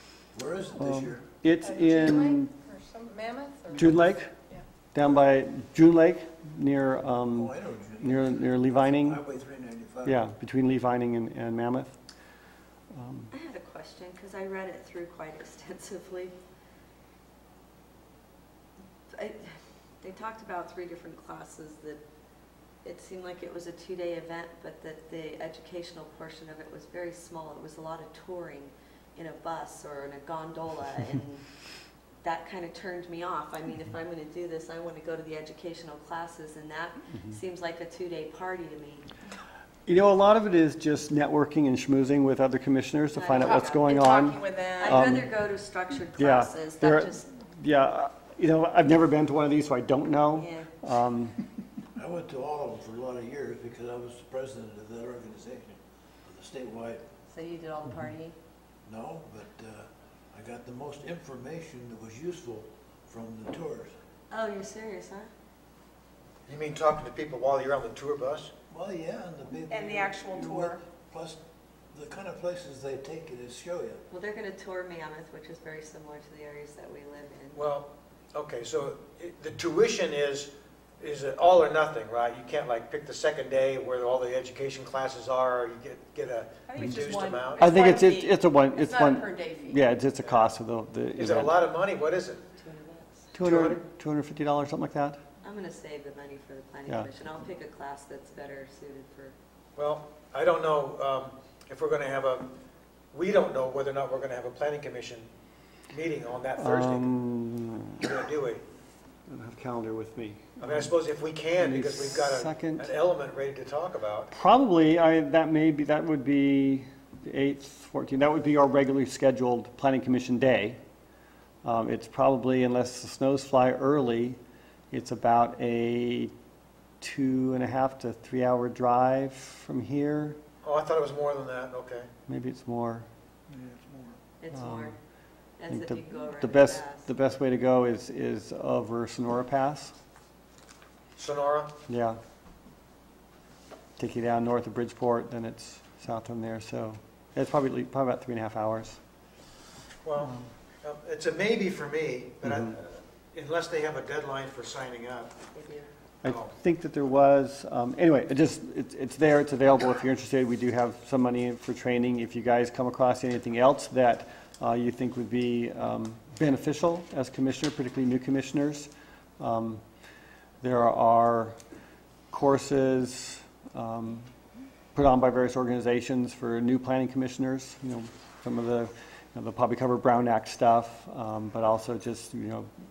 Where is it this year? It's Uh, in June Lake or some, Mammoth or? June Lake, Yeah. down by June Lake, near, Oh, um, I know, Judy. near, near Levining. Highway three ninety-five. Yeah, between Levining and, and Mammoth. Um, I had a question, because I read it through quite extensively. I- They talked about three different classes that, it seemed like it was a two-day event, but that the educational portion of it was very small. It was a lot of touring in a bus or in a gondola, and that kind of turned me off. I mean, if I'm going to do this, I want to go to the educational classes, and that Mm-hmm. seems like a two-day party to me. You know, a lot of it is just networking and schmoozing with other commissioners to find out what's going And on. Talking with I'd them. Um, rather go to structured yeah, classes, there- that just, Yeah, uh, you know, I've never been to one of these, so I don't know. yeah. Um, I went to all of them for a lot of years because I was the president of that organization, of the statewide, So you did all Mm-hmm. the partying? no, but, uh, I got the most information that was useful from the tours. Oh, you're serious, huh? You mean talking to people while you're on the tour bus? Well, yeah, and the people. And the you- actual you tour. went- Plus, the kind of places they take you to show you. Well, they're going to tour Mammoth, which is very similar to the areas that we live in. Well, okay, so it- the tuition is, is it all or nothing, right? You can't like pick the second day where all the education classes are, or you get, get a I think it's just reduced one- amount? I think one it's, it's fee. it's a one, It's it's not a one, per day fee. yeah, it's, it's a cost of the, the Is it a event. lot of money? What is it? Two events. Two hundred, two hundred fifty dollars, something like that? I'm going to save the money for the planning Yeah. commission. I'll pick a class that's better suited for, Well, I don't know um, if we're going to have a, we don't know whether or not we're going to have a planning commission meeting on that Thursday, Um, do we? I don't have a calendar with me. I mean, I suppose if we can, because we've got a- Second. an element ready to talk about. Probably, I, that may be, that would be the 8th, 14th, that would be our regularly scheduled planning commission day. Um, It's probably, unless the snows fly early, it's about a two and a half to three-hour drive from here. Oh, I thought it was more than that, okay. Maybe it's more. it's Um, more, I as think if the- you go around The and best, pass. the best way to go is, is over Sonora Pass, Sonora? yeah. Take you down north of Bridgeport, then it's south from there, so it's probably, probably about three and a half hours. Well, um, it's a maybe for me, but I- uh, Mhm. unless they have a deadline for signing up. They do. I Oh. think that there was, um, anyway, it just, it's, it's there, it's available if you're interested. We do have some money for training. If you guys come across anything else that uh, you think would be um, beneficial as commissioner, particularly new commissioners, um, there are courses um, put on by various organizations for new planning commissioners, you know, some of the, you know, they'll probably cover Brown Act stuff, um, but also just, you know,